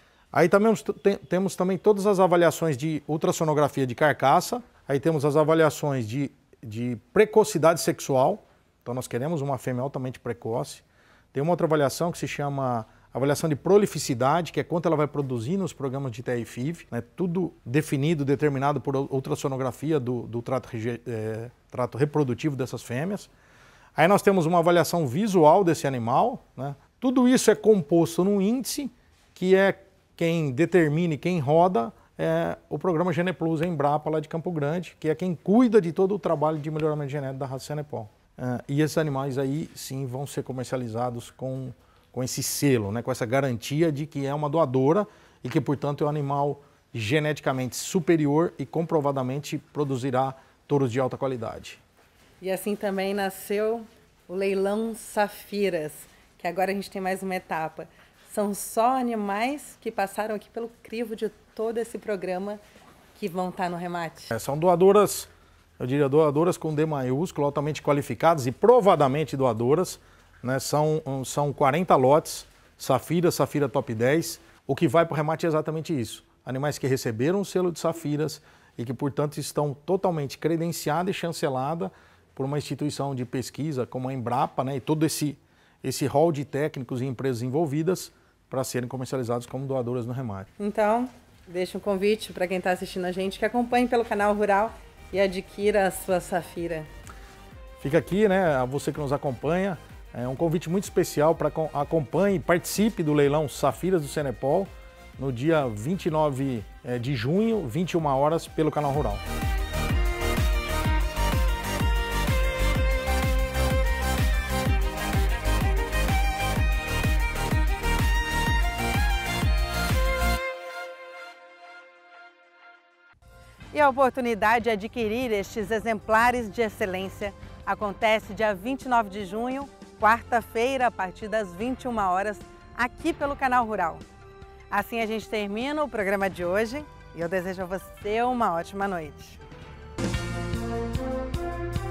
Aí também temos também todas as avaliações de ultrassonografia de carcaça, aí temos as avaliações de, de precocidade sexual, então nós queremos uma fêmea altamente precoce. Tem uma outra avaliação que se chama avaliação de prolificidade, que é quanto ela vai produzir nos programas de TI-FIV, né? tudo definido, determinado por ultrassonografia do, do trato, é, trato reprodutivo dessas fêmeas. Aí nós temos uma avaliação visual desse animal. Né? Tudo isso é composto num índice que é quem determina e quem roda é o programa Geneplus Embrapa lá de Campo Grande, que é quem cuida de todo o trabalho de melhoramento genético da raça Senepol. É, e esses animais aí sim vão ser comercializados com, com esse selo, né? com essa garantia de que é uma doadora e que, portanto, é um animal geneticamente superior e comprovadamente produzirá touros de alta qualidade. E assim também nasceu o leilão Safiras, que agora a gente tem mais uma etapa. São só animais que passaram aqui pelo crivo de todo esse programa que vão estar no remate. É, são doadoras, eu diria doadoras com D maiúsculo, altamente qualificadas e provadamente doadoras. Né? São, são 40 lotes, Safira, Safira Top 10. O que vai para o remate é exatamente isso. Animais que receberam o selo de Safiras e que, portanto, estão totalmente credenciados e chancelados por uma instituição de pesquisa como a Embrapa, né, e todo esse, esse hall de técnicos e empresas envolvidas para serem comercializados como doadoras no remate. Então, deixa um convite para quem está assistindo a gente que acompanhe pelo canal Rural e adquira a sua Safira. Fica aqui, né, a você que nos acompanha, é um convite muito especial para acompanhe e participe do leilão Safiras do Senepol no dia 29 é, de junho, 21 horas, pelo Canal Rural. E a oportunidade de adquirir estes exemplares de excelência acontece dia 29 de junho, quarta-feira, a partir das 21 horas, aqui pelo Canal Rural. Assim a gente termina o programa de hoje e eu desejo a você uma ótima noite.